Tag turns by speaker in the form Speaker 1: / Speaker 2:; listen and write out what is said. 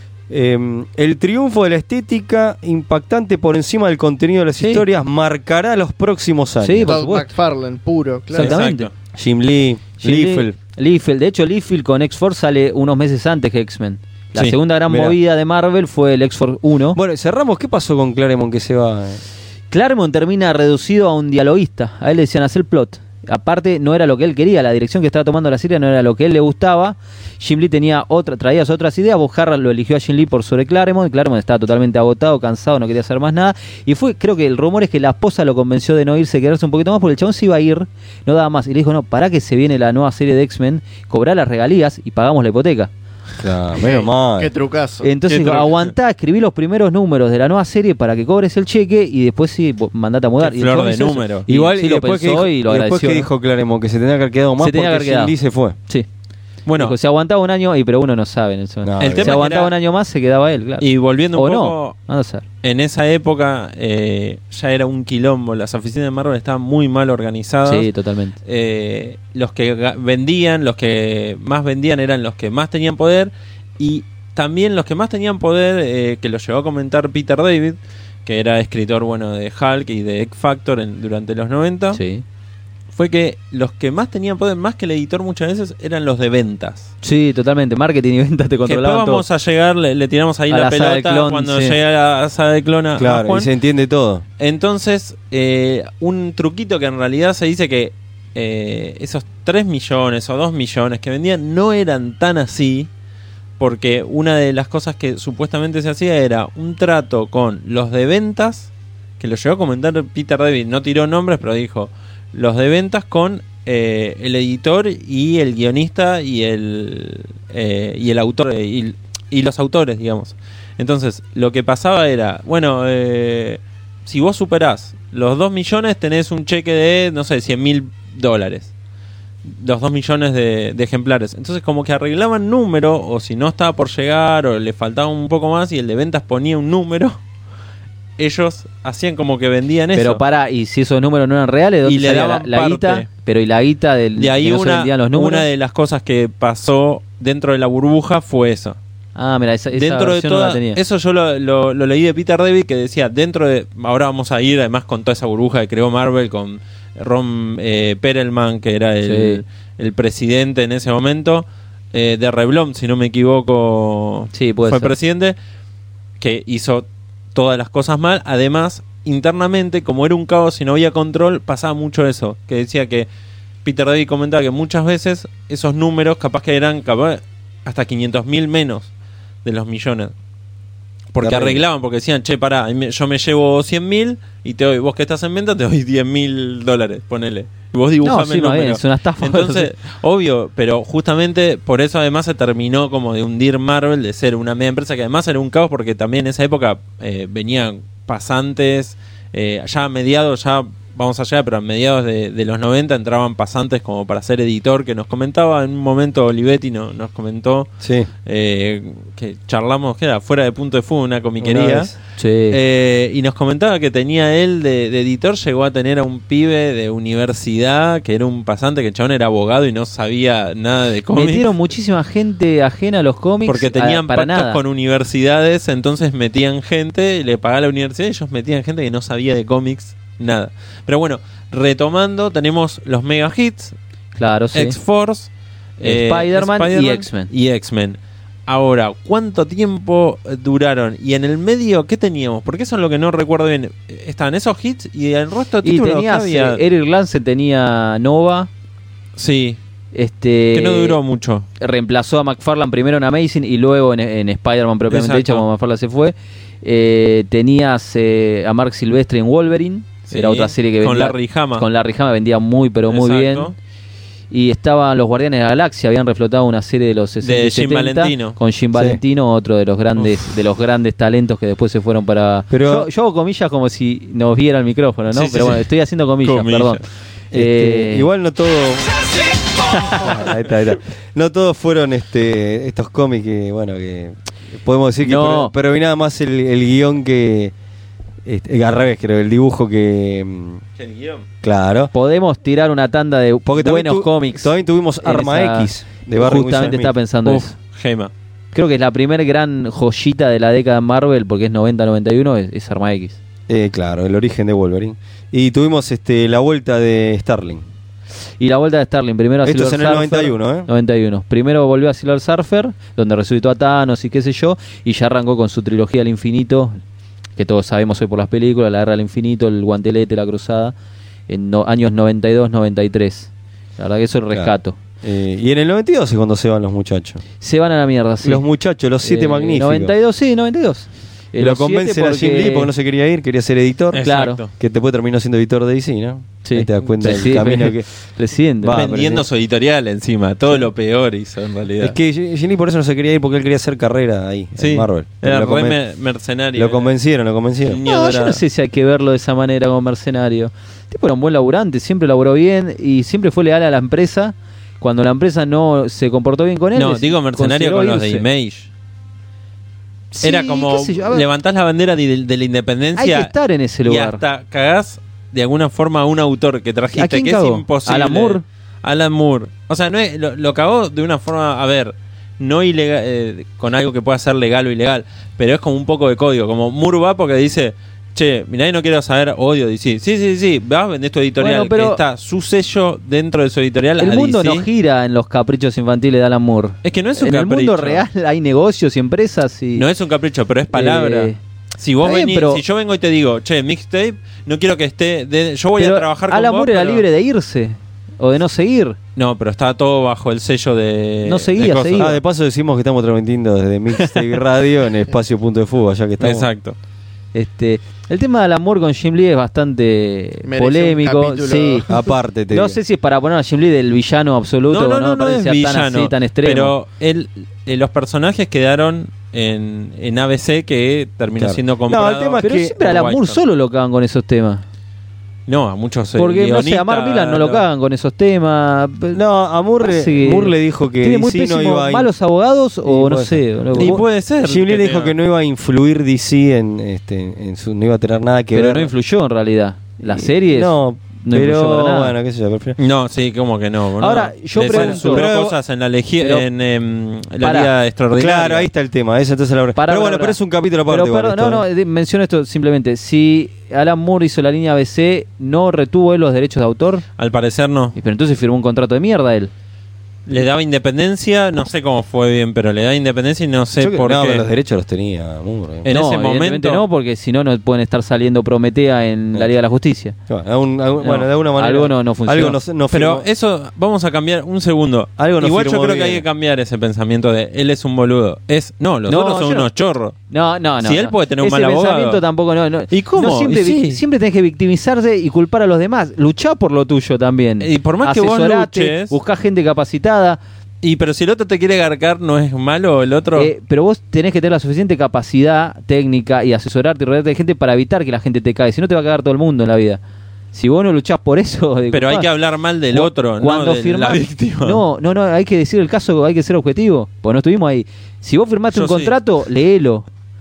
Speaker 1: em, el triunfo de la estética impactante por encima del contenido de las
Speaker 2: Sí.
Speaker 1: historias marcará los próximos años.
Speaker 2: Sí, por
Speaker 3: Todd
Speaker 2: supuesto.
Speaker 3: McFarlane, puro, claro.
Speaker 4: Exacto.
Speaker 2: Exactamente.
Speaker 1: Jim Lee, Liefeld.
Speaker 2: Liefeld. De hecho, Liefeld con X-Force sale unos meses antes que X-Men. La
Speaker 4: Sí,
Speaker 2: segunda gran
Speaker 1: mirá.
Speaker 2: movida de Marvel fue el X-Force 1.
Speaker 1: Bueno, cerramos. ¿Qué pasó con Claremont que se va?
Speaker 2: Claremont termina reducido a un dialoguista. A él le decían hacer plot. Aparte, no era lo que él quería. La dirección que estaba tomando la serie no era lo que él le gustaba. Jim Lee tenía otra, traía otras ideas. Bob Harrell lo eligió a Jim Lee por sobre Claremont. Claremont estaba totalmente agotado, cansado, no quería hacer más nada. Y fue, creo que el rumor es que la esposa lo convenció de no irse, quedarse un poquito más, porque el chabón se iba a ir, no daba más. Y le dijo, no, para que se viene la nueva serie de X-Men, cobrar las regalías y pagamos la hipoteca.
Speaker 1: Claro,
Speaker 3: Ey,
Speaker 1: menos
Speaker 3: Qué
Speaker 1: mal.
Speaker 3: trucazo.
Speaker 2: Entonces
Speaker 4: Qué
Speaker 2: dijo,
Speaker 4: truco.
Speaker 2: aguantá, escribí los primeros números de la nueva serie para que cobres el cheque y después sí, bo- mandate a mudar.
Speaker 4: Qué
Speaker 2: Y el
Speaker 4: flor
Speaker 2: chabón
Speaker 4: de
Speaker 2: hizo eso.
Speaker 4: número.
Speaker 2: Y
Speaker 1: Igual
Speaker 2: sí
Speaker 1: y
Speaker 2: lo
Speaker 1: después
Speaker 2: pensó
Speaker 1: que dijo,
Speaker 2: y lo
Speaker 1: después
Speaker 2: agradeció.
Speaker 1: que
Speaker 2: ¿no?
Speaker 1: dijo Claremont que se tenía que haber quedado más
Speaker 2: Se tenía que
Speaker 1: porque
Speaker 2: haber quedado.
Speaker 1: Jim Lee se fue.
Speaker 2: Sí.
Speaker 4: Bueno,
Speaker 2: Dijo, se aguantaba un año, y pero uno no sabe en ese momento.
Speaker 1: No,
Speaker 4: El tema
Speaker 1: bien.
Speaker 2: se
Speaker 4: es que
Speaker 2: aguantaba
Speaker 4: era-
Speaker 2: un año más, se quedaba él, claro.
Speaker 4: y volviendo
Speaker 2: o
Speaker 4: un
Speaker 2: no,
Speaker 4: poco.
Speaker 2: anda a saber.
Speaker 4: En esa época eh, ya era un quilombo. Las oficinas de Marvel estaban muy mal organizadas.
Speaker 2: Sí, totalmente.
Speaker 4: Eh, los que ga- vendían, los que más vendían eran los que más tenían poder y también los que más tenían poder, eh, que lo llegó a comentar Peter David, que era escritor bueno de Hulk y de X Factor en- durante los 90,
Speaker 2: Sí.
Speaker 4: fue que los que más tenían poder, más que el editor muchas veces, eran los de ventas.
Speaker 2: Sí, totalmente. Marketing y ventas te
Speaker 4: Que
Speaker 2: controlaban
Speaker 4: después
Speaker 2: todo.
Speaker 4: vamos a llegar, le, le tiramos ahí
Speaker 2: A
Speaker 4: la,
Speaker 2: la saga de
Speaker 4: pelota
Speaker 2: clon,
Speaker 4: cuando
Speaker 2: sí.
Speaker 4: llega la saga de
Speaker 2: Ah,
Speaker 4: clona
Speaker 1: Claro, y se entiende todo.
Speaker 4: Entonces, eh, un truquito que en realidad se dice que eh, esos 3 millones o 2 millones que vendían no eran tan así, porque una de las cosas que supuestamente se hacía era un trato con los de ventas, que lo llegó a comentar Peter David, no tiró nombres, pero dijo, los de ventas con eh, el editor y el guionista y el, eh, y el autor eh, y, y los autores, digamos. Entonces, lo que pasaba era, bueno, eh, si vos superás los 2 millones, tenés un cheque de, no sé, 100 mil dólares. Los 2 millones de, de ejemplares. Entonces, como que arreglaban número, o si no estaba por llegar, o le faltaba un poco más, y el de ventas ponía un número, ellos hacían como que vendían eso.
Speaker 2: Pero para, y si esos números no eran reales, ¿dónde
Speaker 4: Y le
Speaker 2: salía la,
Speaker 4: daban
Speaker 2: la
Speaker 4: parte.
Speaker 2: guita? Pero y la guita del
Speaker 4: de ahí
Speaker 2: que no se
Speaker 4: una,
Speaker 2: vendían los números.
Speaker 4: una de las cosas que pasó dentro de la burbuja fue eso.
Speaker 2: Ah, mira, esa, esa
Speaker 4: dentro de
Speaker 2: versión no
Speaker 4: toda,
Speaker 2: la tenía.
Speaker 4: eso yo lo, lo- lo leí de Peter David que decía dentro de ahora vamos a ir además con toda esa burbuja que creó Marvel con Ron eh, Perelman que era el,
Speaker 2: Sí.
Speaker 4: el presidente en ese momento eh, de Reblom si no me equivoco
Speaker 2: Sí, puede
Speaker 4: fue
Speaker 2: ser.
Speaker 4: presidente que hizo todas las cosas mal además internamente como era un caos y no había control pasaba mucho eso que decía que Peter David comentaba que muchas veces esos números capaz que eran capaz, hasta 500 mil menos de los millones. Porque
Speaker 1: Terrible.
Speaker 4: arreglaban, porque decían, che, pará, ahí me- yo me llevo 100 mil y te doy, vos que estás en venta, te doy 10 mil dólares, ponele. Y vos dibujame
Speaker 2: No, sí,
Speaker 4: el
Speaker 2: más bien,
Speaker 4: número.
Speaker 2: es una estafa.
Speaker 4: Entonces, obvio, pero justamente por eso además se terminó como de hundir Marvel, de ser una media empresa que además era un caos porque también en esa época eh, venían pasantes, eh, ya a mediados, ya vamos allá, pero a mediados de, de los 90 entraban pasantes como para ser editor, que nos comentaba en un momento Olivetti no- nos comentó
Speaker 1: Sí.
Speaker 4: eh, que charlamos, que era fuera de punto de fuego, una
Speaker 1: Una
Speaker 4: comiquería.
Speaker 1: vez.
Speaker 2: Sí.
Speaker 4: Eh, y nos comentaba que tenía él de, de editor, llegó a tener a un pibe de universidad, que era un pasante, que el chabón era abogado y no sabía nada de cómics.
Speaker 2: Metieron muchísima gente ajena a los cómics.
Speaker 4: Porque
Speaker 2: a-
Speaker 4: tenían
Speaker 2: para
Speaker 4: pactos
Speaker 2: nada.
Speaker 4: con universidades, entonces metían gente, le pagaba la universidad y ellos metían gente que no sabía de cómics, nada. Pero bueno, retomando, tenemos los mega hits,
Speaker 2: Claro, sí.
Speaker 4: X-Force, eh,
Speaker 2: Spider-Man y
Speaker 4: Spider-Man
Speaker 2: X-Men.
Speaker 4: Y X-Men. Ahora, ¿cuánto tiempo eh, duraron? Y en el medio, ¿qué teníamos? Porque eso es lo que no recuerdo bien. Eh, Estaban esos hits y el resto de
Speaker 2: Y
Speaker 4: títulos
Speaker 2: tenías,
Speaker 4: ¿qué había?
Speaker 2: eh, Eric Lance tenía Nova.
Speaker 4: sí,
Speaker 2: Este,
Speaker 4: que
Speaker 1: Eh,
Speaker 4: no duró mucho.
Speaker 2: reemplazó a McFarlane primero en Amazing y luego en, en Spider-Man propiamente
Speaker 4: Exacto.
Speaker 2: dicho, cuando McFarlane se fue. Eh, tenías eh, a Mark Silvestri en Wolverine,
Speaker 4: Sí,
Speaker 2: era otra serie que vendía.
Speaker 4: Con Larry Hama.
Speaker 2: Con Larry Hama vendía muy, pero muy
Speaker 4: Exacto.
Speaker 2: bien. Y estaban los Guardianes de la Galaxia, habían reflotado una serie de los 60 y
Speaker 4: De Jim
Speaker 2: 70,
Speaker 4: Valentino.
Speaker 2: Con Jim Valentino, otro de los grandes de los grandes talentos que después se fueron para...
Speaker 1: Pero-
Speaker 2: yo, yo hago comillas como si nos viera el micrófono, ¿no?
Speaker 4: Sí, sí,
Speaker 2: pero bueno,
Speaker 4: sí.
Speaker 2: estoy haciendo comillas,
Speaker 4: Comillas.
Speaker 2: perdón.
Speaker 1: Este,
Speaker 2: Eh,
Speaker 1: igual no todo. Ah, ahí está, ahí está. No todos fueron este, estos cómics que, bueno, que podemos decir que
Speaker 2: No.
Speaker 1: pero nada más el, el guión que. este, al revés, creo, el dibujo que. mm, Claro.
Speaker 2: Podemos tirar una tanda de
Speaker 1: Porque también
Speaker 2: buenos
Speaker 1: tu-
Speaker 2: cómics.
Speaker 1: También tuvimos
Speaker 2: en
Speaker 1: Arma
Speaker 2: esa-
Speaker 1: X de Barry
Speaker 2: Justamente
Speaker 1: Windsor
Speaker 2: estaba
Speaker 1: Smith.
Speaker 2: pensando
Speaker 4: Uf,
Speaker 2: eso.
Speaker 4: Gema.
Speaker 2: Creo que es la primera gran joyita de la década de Marvel, porque es 90-91, es, es Arma X.
Speaker 1: Eh, claro, el origen de Wolverine. Y tuvimos este, la vuelta de Starling.
Speaker 2: Y la vuelta de Starling, primero a
Speaker 1: Esto es
Speaker 2: Silver
Speaker 1: en el
Speaker 2: Surfer,
Speaker 1: 91, ¿eh?
Speaker 2: 91. Primero volvió a Silver Surfer, donde resucitó a Thanos y qué sé yo, y ya arrancó con su trilogía al infinito, que todos sabemos hoy por las películas, la guerra al infinito, el guantelete, la cruzada, en no- años 92-93. La verdad que eso es rescato.
Speaker 1: Eh, y en el 92 es cuando se van los muchachos.
Speaker 2: Se van a la mierda, sí.
Speaker 1: Los muchachos, los siete
Speaker 2: Eh,
Speaker 1: magníficos.
Speaker 2: 92, sí, 92. Eh,
Speaker 1: lo
Speaker 2: los siete
Speaker 1: convencen a Jim
Speaker 2: porque-
Speaker 1: Lee porque no se quería ir, quería ser editor.
Speaker 2: Eh, claro.
Speaker 4: Exacto.
Speaker 1: Que después terminó siendo editor de DC, ¿no?
Speaker 2: Sí.
Speaker 1: Ahí te das cuenta del
Speaker 2: Sí,
Speaker 1: camino que.
Speaker 2: Presidente.
Speaker 1: Va, pero
Speaker 4: Vendiendo
Speaker 1: sí.
Speaker 4: su editorial encima. Todo lo peor hizo en realidad.
Speaker 1: Es que Jim Lee por eso no se quería ir porque él quería hacer carrera ahí,
Speaker 4: sí,
Speaker 1: en Marvel.
Speaker 4: Era
Speaker 1: lo,
Speaker 4: re
Speaker 1: conven-
Speaker 4: me- mercenario.
Speaker 1: lo convencieron, lo convencieron.
Speaker 4: Niño
Speaker 2: No, yo
Speaker 4: dorado.
Speaker 2: no sé si hay que verlo de esa manera como mercenario. El tipo era un buen laburante, siempre laburó bien y siempre fue leal a la empresa. Cuando la empresa no se comportó bien con él,
Speaker 4: No,
Speaker 2: les-
Speaker 4: digo mercenario con los de
Speaker 2: consideró irse.
Speaker 4: Image.
Speaker 2: Sí,
Speaker 4: Era como
Speaker 2: qué sé yo, a ver,
Speaker 4: levantás la bandera de, de la
Speaker 2: hay que
Speaker 4: independencia
Speaker 2: estar en ese
Speaker 4: y
Speaker 2: lugar.
Speaker 4: hasta cagás de alguna forma a un autor que
Speaker 2: ¿A
Speaker 4: trajiste
Speaker 2: quién
Speaker 4: que
Speaker 2: cagó?
Speaker 4: es imposible.
Speaker 2: ¿Alan Moore?
Speaker 4: Alan Moore. O sea, no es- lo, lo cagó de una forma, a ver, no eh, ilegal, con algo que pueda ser legal o ilegal, pero es como un poco de códio. Como Moore va porque dice, Che, mirá, y no quiero saber odio DC. Sí, sí, sí, vas, vendés tu editorial.
Speaker 2: Bueno, pero-
Speaker 4: que está su sello dentro de su editorial.
Speaker 2: El
Speaker 4: a
Speaker 2: mundo
Speaker 4: DC.
Speaker 2: no gira en los caprichos infantiles de Alan Moore.
Speaker 4: Es que no es un
Speaker 2: En el
Speaker 4: capricho.
Speaker 2: mundo real hay negocios y empresas y...
Speaker 4: No es un capricho, pero es palabra.
Speaker 2: Eh,
Speaker 4: si vos
Speaker 2: está bien,
Speaker 4: venís,
Speaker 2: pero-
Speaker 4: si yo vengo y te digo, che, mixtape, no quiero que esté. de- yo voy
Speaker 2: pero
Speaker 4: a trabajar con
Speaker 2: Alan
Speaker 4: vos,
Speaker 2: Moore era
Speaker 4: pero-
Speaker 2: libre de irse o de no seguir.
Speaker 4: No, pero estaba todo bajo el sello de.
Speaker 2: No seguía,
Speaker 4: de cosas.
Speaker 2: seguía.
Speaker 1: Ah, de paso decimos que estamos transmitiendo desde Mixtape Radio en Espacio Punto de Fuga, ya que estamos.
Speaker 4: Exacto.
Speaker 2: Este, el tema del amor con Jim Lee es bastante
Speaker 3: Merece un
Speaker 2: polémico.
Speaker 3: capítulo.
Speaker 2: Sí.
Speaker 1: Aparte, te
Speaker 2: No
Speaker 1: digo.
Speaker 2: sé si es para poner a Jim Lee del villano absoluto
Speaker 4: No,
Speaker 2: o
Speaker 4: no, no,
Speaker 2: no,
Speaker 4: no
Speaker 2: parece
Speaker 4: es
Speaker 2: sea tan
Speaker 4: villano.
Speaker 2: así, tan extremo.
Speaker 4: pero él, eh, los personajes quedaron en, en ABC que terminó
Speaker 1: Claro.
Speaker 4: siendo
Speaker 1: No, el
Speaker 4: comprado.
Speaker 1: tema es
Speaker 2: Pero
Speaker 1: que-
Speaker 2: siempre a Alan
Speaker 4: por
Speaker 2: Moore
Speaker 4: Whitestone.
Speaker 2: solo lo cagan con esos temas.
Speaker 4: No, a muchos eh,
Speaker 2: Porque, no sé, a
Speaker 4: guionistas,
Speaker 2: Mark Millar no lo cagan con esos temas.
Speaker 1: No, a Moore,
Speaker 2: Parece que
Speaker 1: Moore le dijo que
Speaker 2: Tiene muy
Speaker 1: DC no
Speaker 2: pésimos,
Speaker 1: iba a in-
Speaker 2: malos abogados o no
Speaker 1: puede
Speaker 2: sé.
Speaker 1: ser.
Speaker 2: loco.
Speaker 4: Y puede ser.
Speaker 1: Jim Lee
Speaker 4: que
Speaker 1: le dijo
Speaker 4: tenga-
Speaker 1: que no iba a influir DC en, este, en su, no iba a tener nada que
Speaker 2: pero
Speaker 1: ver.
Speaker 2: no influyó en realidad. Las
Speaker 1: Y-
Speaker 2: series.
Speaker 1: No,
Speaker 2: no influyó
Speaker 1: pero
Speaker 2: para nada.
Speaker 1: bueno, qué sé yo. pero al final-
Speaker 4: No, sí, como que no. boludo.
Speaker 2: Ahora, yo
Speaker 4: Le
Speaker 2: pregunto-
Speaker 4: censuró
Speaker 1: Pero-
Speaker 4: cosas en la, legi-
Speaker 2: pero-
Speaker 4: en, em, la
Speaker 2: Pará.
Speaker 4: Liga Extraordinaria.
Speaker 1: Claro, ahí está el tema. Eso entonces la...
Speaker 2: Pará,
Speaker 1: pero
Speaker 2: pará,
Speaker 1: bueno,
Speaker 2: pará.
Speaker 1: pero es un capítulo aparte.
Speaker 2: Pero
Speaker 1: igual
Speaker 2: perdón,
Speaker 1: esto,
Speaker 2: no, no,
Speaker 1: ¿eh?
Speaker 2: de- menciono esto simplemente. Si Alan Moore hizo la línea ABC, ¿no retuvo él los derechos de autor?
Speaker 4: Al parecer no.
Speaker 2: Y Pero entonces firmó un contrato de mierda él.
Speaker 4: Le daba independencia, no sé cómo fue bien, pero le daba independencia y no sé
Speaker 1: Yo que-
Speaker 4: por
Speaker 1: no,
Speaker 4: qué.
Speaker 1: pero los derechos los tenía Moore.
Speaker 4: En
Speaker 2: no,
Speaker 4: ese
Speaker 2: evidentemente
Speaker 4: momento-
Speaker 2: no, porque si no, no pueden estar saliendo Prometea en la Liga de la Justicia.
Speaker 1: Bueno, algún- algún-
Speaker 2: No,
Speaker 1: bueno, de alguna manera.
Speaker 2: algo no- no funcionó.
Speaker 1: Algo no, no
Speaker 4: Pero
Speaker 1: firmó.
Speaker 4: eso, vamos a cambiar un segundo.
Speaker 1: Algo no
Speaker 4: Igual yo
Speaker 1: firmó
Speaker 4: creo que
Speaker 1: bien.
Speaker 4: hay que cambiar ese pensamiento de él es un boludo. Es, no, los
Speaker 2: No,
Speaker 4: otros son
Speaker 2: yo no-
Speaker 4: unos chorros.
Speaker 2: No, no, no.
Speaker 4: Si él
Speaker 2: no.
Speaker 4: puede tener un
Speaker 2: Ese
Speaker 4: mal abogado.
Speaker 2: pensamiento tampoco, no. no.
Speaker 4: ¿Y cómo?
Speaker 2: No, siempre,
Speaker 4: Y sí.
Speaker 2: vi- siempre tenés que victimizarse y culpar a los demás. Luchá por lo tuyo también.
Speaker 4: Y por más que vos luches-
Speaker 2: buscá gente capacitada.
Speaker 4: Y pero si el otro te quiere garcar, ¿no es malo el otro?
Speaker 2: eh, pero vos tenés que tener la suficiente capacidad técnica y asesorarte y rodearte de gente para evitar que la gente te caiga. Si no, te va a cagar todo el mundo en la vida. Si vos no luchás por eso.
Speaker 4: pero hay
Speaker 2: disculpá.
Speaker 4: que hablar mal del
Speaker 2: Cu-
Speaker 4: otro,
Speaker 2: cuando
Speaker 4: no de
Speaker 2: firmás-
Speaker 4: la víctima.
Speaker 2: No, no, no, hay que decir el caso, hay que ser objetivo. Porque no estuvimos ahí. Si vos firmaste
Speaker 4: Yo
Speaker 2: un
Speaker 4: sí.
Speaker 2: contrato, léelo.